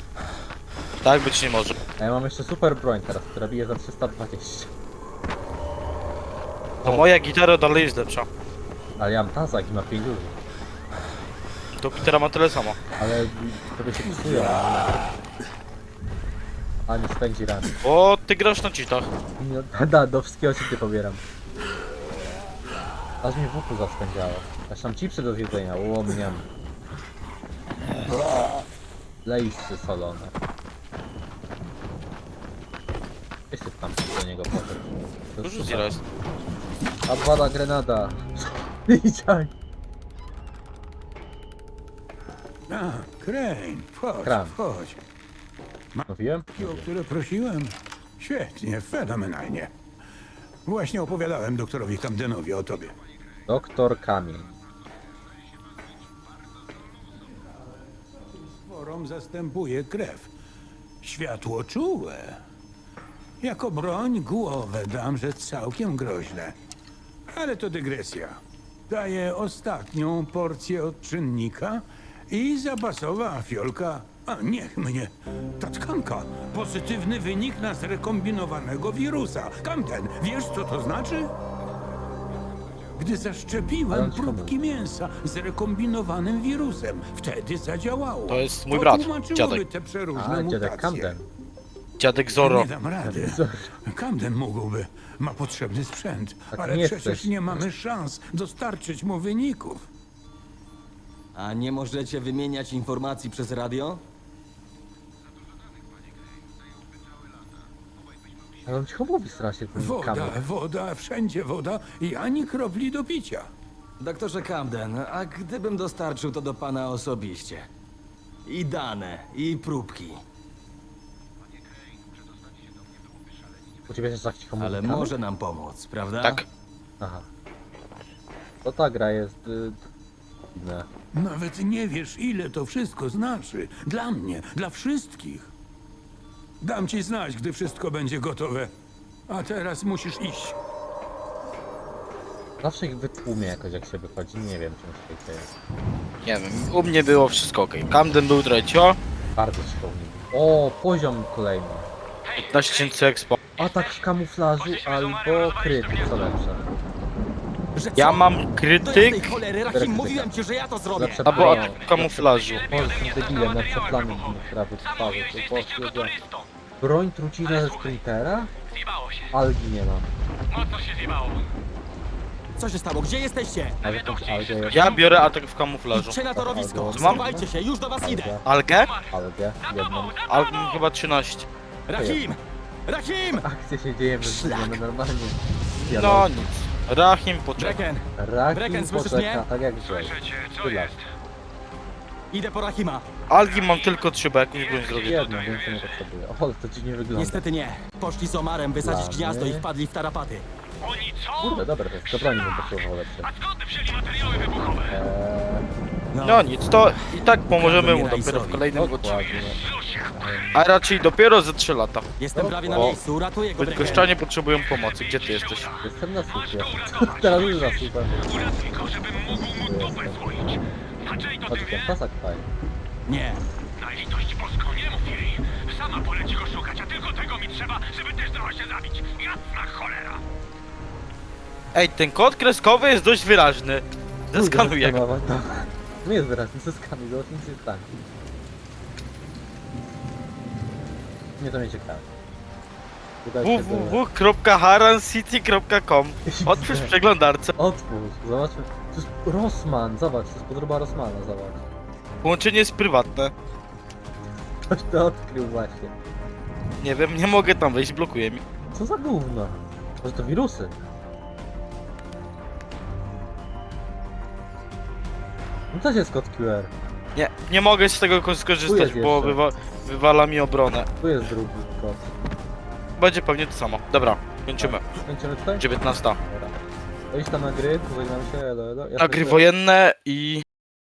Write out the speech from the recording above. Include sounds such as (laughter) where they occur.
Tak być nie może. A ja mam jeszcze super broń teraz, która bije za 320. To moja gitara dalej jest lepsza. Ale ja mam tazak i ma 5 użyć. To gitara ma tyle samo. Ale tobie się psuje. A nie spędzi rany. Bo ty grasz na cheatach. No, (laughs) da, do wszystkiego ci pobieram. Aż mnie w uchu zaspędziało. Aż tam chipsy do zjedzenia, łomniam. Lejscy solone. Jeszcze tam do niego. To super. Zira jest. Abwada grenada. (laughs) Widziaj. A, Crane, wchodź, Kran. wchodź. Mówiłem? O które prosiłem? Świetnie, fenomenalnie. Właśnie opowiadałem doktorowi Camdenowi o tobie. Doktor Kamień. Forum zastępuje krew. Światło czułe. Jako broń głowę dam, że całkiem groźne. Ale to dygresja. Daję ostatnią porcję odczynnika i zapasowa fiolka. A niech mnie. Ta tkanka. Pozytywny wynik na zrekombinowanego wirusa. Camden, wiesz co to znaczy? Gdy zaszczepiłem próbki mięsa z rekombinowanym wirusem, wtedy zadziałało. To jest mój brat, tłumaczyłoby dziadek. te przeróżne A, dziadek mutacje. Camden. Dziadek Zoro. Nie dam rady. Camden mógłby. Ma potrzebny sprzęt. Tak ale nie przecież chcesz. nie mamy szans dostarczyć mu wyników. A nie możecie wymieniać informacji przez radio? Ale on cicho mówi strasznie ten Woda, Kamień. woda, wszędzie woda i ani kropli do picia. Doktorze Camden, a gdybym dostarczył to do pana osobiście? I dane, i próbki. U ciebie też tak cicho mówi Ale kamer? może nam pomóc, prawda? Tak. Aha. To ta gra jest... Y... dziwna. Nawet nie wiesz, ile to wszystko znaczy. Dla mnie, dla wszystkich. Dam ci znać, gdy wszystko będzie gotowe. A teraz musisz iść. Zawsze ich wytłumie jakoś jak się wychodzi, nie wiem czym się dzieje. Nie wiem, u mnie było wszystko ok. Camden był trecio, Bardzo cicho. O, poziom kolejny. 15 tysięcy expo. Atak w kamuflażu albo kryt, co lepsze. Że Ja co? mam Do jasnej krytyk cholery, Rahim, mówiłem ci, że ja to zrobię! Lepsze albo plany. atak w kamuflażu. Może jestem debilem, lepsze plany która wytrwały. To poszło, że... Broń trucizna ze sprintera? Zjebało się. Algi nie mam. Mocno się zjebało. Co się stało? Gdzie jesteście? A jakąś algę jest? Ja biorę atak w kamuflażu. Idźcie na torowisko! Schowajcie się, już do was idę! Algę? Algę? Algę, jedną. Algę chyba 13. Rahim! Rahim! Akcje się dzieje bezwzględnie normalnie. No Dialog. nic. Rahim poczeka. Rakim Breken, słyszysz poczeka, mnie? tak jak jest? idę po Rahima. Algi mam tylko 3, bo jakąś broń zrobię. Jedno, więcej nie potrzebuję. O, to dziwnie wygląda. Niestety nie. Poszli z Omarem wysadzić Plany. gniazdo i wpadli w tarapaty. Oni co? Kurde, dobra, to jest. Do broni bym potrzebował lepsze. A skąd wzięli materiały wybuchowe? Eee, No nic, to i tak pomożemy mu dopiero w kolejnym odcinku. A raczej dopiero za 3 lata. Jestem prawie na O. miejscu, uratuję go. Bydgoszczanie potrzebują pomocy. Gdzie ty jesteś? Jestem na słupie. (laughs) Teraz już na słupie. Go, żebym mógł mu dupę wie? pasak faj. Nie. Na litość boską nie mów jej. Sama poleci go szukać, a tylko tego mi trzeba, żeby też trochę się zabić. Jasna cholera. Ej, ten kod kreskowy jest dość wyraźny. Zeskanuję go. Nie jest wyraźny, zeskanuj, zobacz, nic nie stanie. Nie to mnie się do... www.harancity.com Otwórz w przeglądarce. Otwórz, zobaczmy. To jest Rossman, zobacz, to jest podróba Rossmana, zobacz. Połączenie jest prywatne. Ktoś to odkrył właśnie. Nie wiem, nie mogę tam wejść, blokuje mi. Co za gówno? Może to wirusy? No też jest kod QR. Nie, nie mogę z tego Tu skorzystać, jest bo jeszcze. wywa wywala mi obronę. Tu jest drugi kod. Będzie pewnie to samo. Dobra, kończymy. Kończymy tutaj? 19. Dobra. To idź tam na gry, pożegnam się, elo elo. Ja sobie- wojenne i...